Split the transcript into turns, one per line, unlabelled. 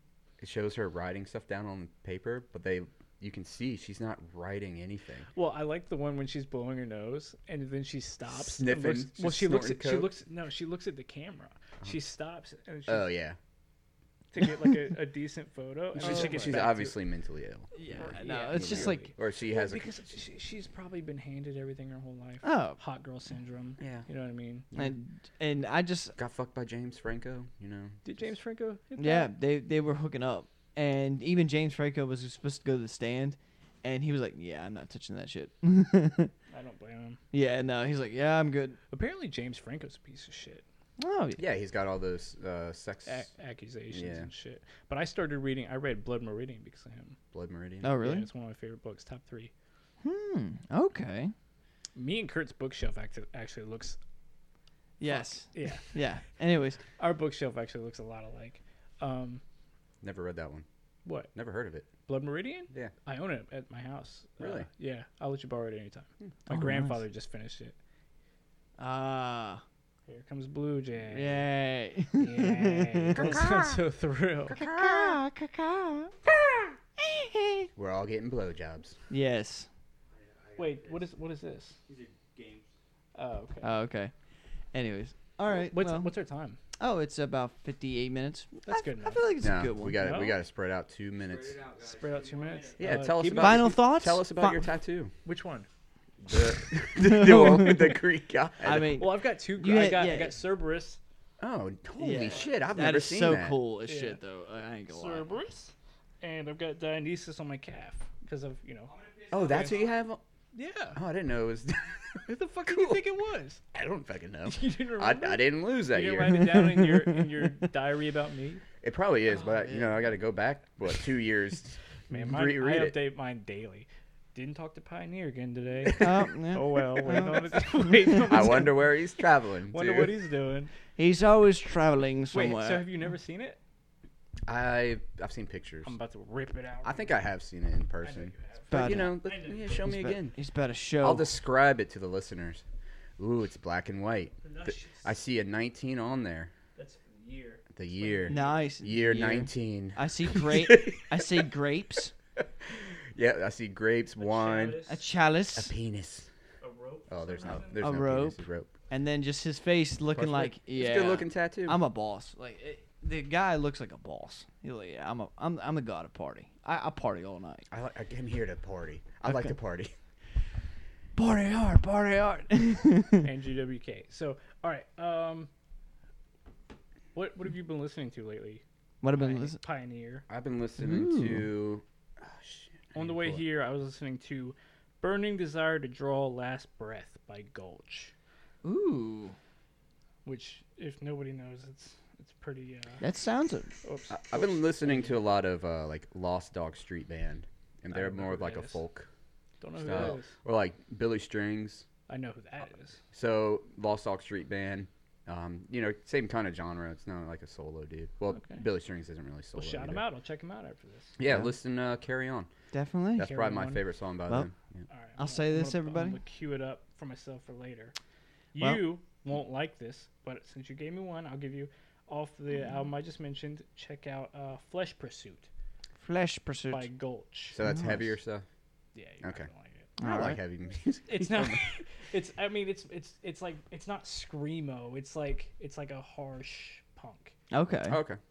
it shows her writing stuff down on paper but they you can see she's not writing anything
Well, I like the one when she's blowing her nose and then she stops. and
Sniffing.
looks- well,
She's
she looks.
snorting
At, she
coke. Uh-huh.
looks. No, she looks at the camera. She stops and she,
oh yeah
to get like a, a decent photo. And then she gets
she's
back to-
obviously mentally ill
yeah,
Yeah,
no,
yeah,
it's just
really.
like,
or she
Well,
has a
because she, she's probably been handed everything her whole life.
oh,
Hot girl syndrome.
Yeah.
You know what I mean?
and and I just,
got fucked by james franco you know
Did James Franco? Hit
yeah, they they were hooking up, and even James Franco was supposed to go to the stand, and he was like, yeah, I'm not touching that shit.
That? I don't blame him.
Yeah, no, he's like, yeah, I'm good.
Apparently, James Franco's a piece of shit.
Oh, yeah.
yeah he's got all those uh, sex
A- accusations
Yeah.
and shit. But I started reading. I read Blood Meridian because of him.
blood meridian
Oh,
Yeah,
really?
it's one of my favorite books. Top three.
Hmm. Okay.
Me and Kurt's bookshelf act- actually looks.
Yes.
Yeah.
Yeah. Anyways,
Our bookshelf actually looks a lot alike. Um,
never read that one
what?
never heard of it
Blood Meridian?
yeah
I own it at my house. Uh,
Really? Hmm.
yeah. I'll let you borrow it anytime. My
Oh, nice.
grandfather just finished it.
ah,
Here comes Blue Jay.
yay.
Yeah. I'm so thrilled.
we're all getting blowjobs
yes.
Wait, what is what is this? These are games. Oh, okay.
Oh, okay. Anyways, all right.
What's
well-
what's our time?
oh, it's about fifty-eight minutes.
That's
I,
good
I
enough.
feel like it's
No,
a good one.
we got to
No?
we got to spread out two minutes.
Spread out two minutes.
Yeah,
Uh,
tell us
keep it-
about
Final thoughts.
Tell us about
Fi-
your tattoo.
which one.
The, the one with the Greek god.
I mean,
Well, I've got two.
You
I
had-
got
yeah.
I got Cerberus.
oh, holy
yeah.
shit! I've
that
never
is
seen
so
that.
cool as
Yeah.
shit, though. I ain't gonna lie.
Cerberus, and I've got Dionysus on my calf because of you know.
Oh, that's what you have. on-
Yeah.
Oh, I didn't know it was.
Who the fuck do you think it was?
I don't fucking know.
You didn't
I,
remember.
I didn't lose that
you didn't
year.
write it down in your in your diary about me.
It probably is, but I,
man.
you know I got to go back what two years.
Oh, Man, mine,
Re-
I
read it.
update mine daily. Didn't talk to Pioneer again today.
Oh, yeah.
oh well, wait on it. Wait on
I
it.
wonder where he's traveling.
Wonder
to.
what he's doing.
He's always traveling somewhere.
Wait, so have you never seen it?
I I've seen pictures.
I'm about to rip it out.
I think I have seen it in person.
Bad.
But you know,
I
let,
know.
yeah, show
he's
me
be-
again.
He's about to show.
I'll describe it to the listeners. Ooh, it's black and white. Th-
Luscious.
I see a 19 on there.
That's for the year.
The year.
nice.
Year 19.
I see grape. I see grapes.
Yeah, I see grapes, wine,
A
a
chalice,
penis.
a rope.
Oh, there's no, there's
A
no
rope.
penis. It's rope.
and then just his face looking
Parsley.
like yeah,
It's a good looking tattoo.
I'm a boss. Like it, the guy looks like a boss. He's like, yeah, I'm a, I'm, I'm a god of party. I, I party all night.
I li- I'm here to party. I like
Okay.
to party.
Party hard, party hard.
and GWK. So, all right. Um, What What have you been listening to lately?
Might have been
Pioneer.
listen-
Pioneer.
I've been listening
Ooh.
to. Oh, shit, I
On
need
the
to
way
pull it.
here, I was listening to "Burning Desire to Draw Last Breath" by Gulch,
Ooh,
which, if nobody knows, it's it's pretty. Uh,
that sounds. A-
oops.
I- I've been listening to a lot of uh, like Lost Dog Street Band, and
I
they're
don't know
more
who
of like
that
a
is.
folk
Don't know who that
style,
is.
or like Billy Strings.
I know who that is.
So Lost Dog Street Band, um, you know, same kind of genre. It's not like a solo dude. Well,
Okay.
Billy Strings isn't really solo.
Well, shout him
either.
out. I'll check him out after this.
Yeah,
Yeah.
listen, uh, carry on.
Definitely.
That's
Carry
probably my
On.
favorite song by
Well,
them. Yeah.
All right, I'm
I'll
gonna-
say
I'm
this,
gonna-
everybody.
I'm gonna cue it up for myself for later.
Well-
You won't like this, but since you gave me one, I'll give you off the
Mm-hmm.
album I just mentioned. Check out uh, "Flesh Pursuit"
Flesh pursuit.
by Gulch.
So that's
Nice.
heavier stuff.
yeah, you're
okay.
not gonna like it.
All
I
right.
like heavy music.
It's not. it's. I mean, it's. It's. It's like. It's not screamo. It's like. It's like a harsh punk.
Oh, Okay.
okay.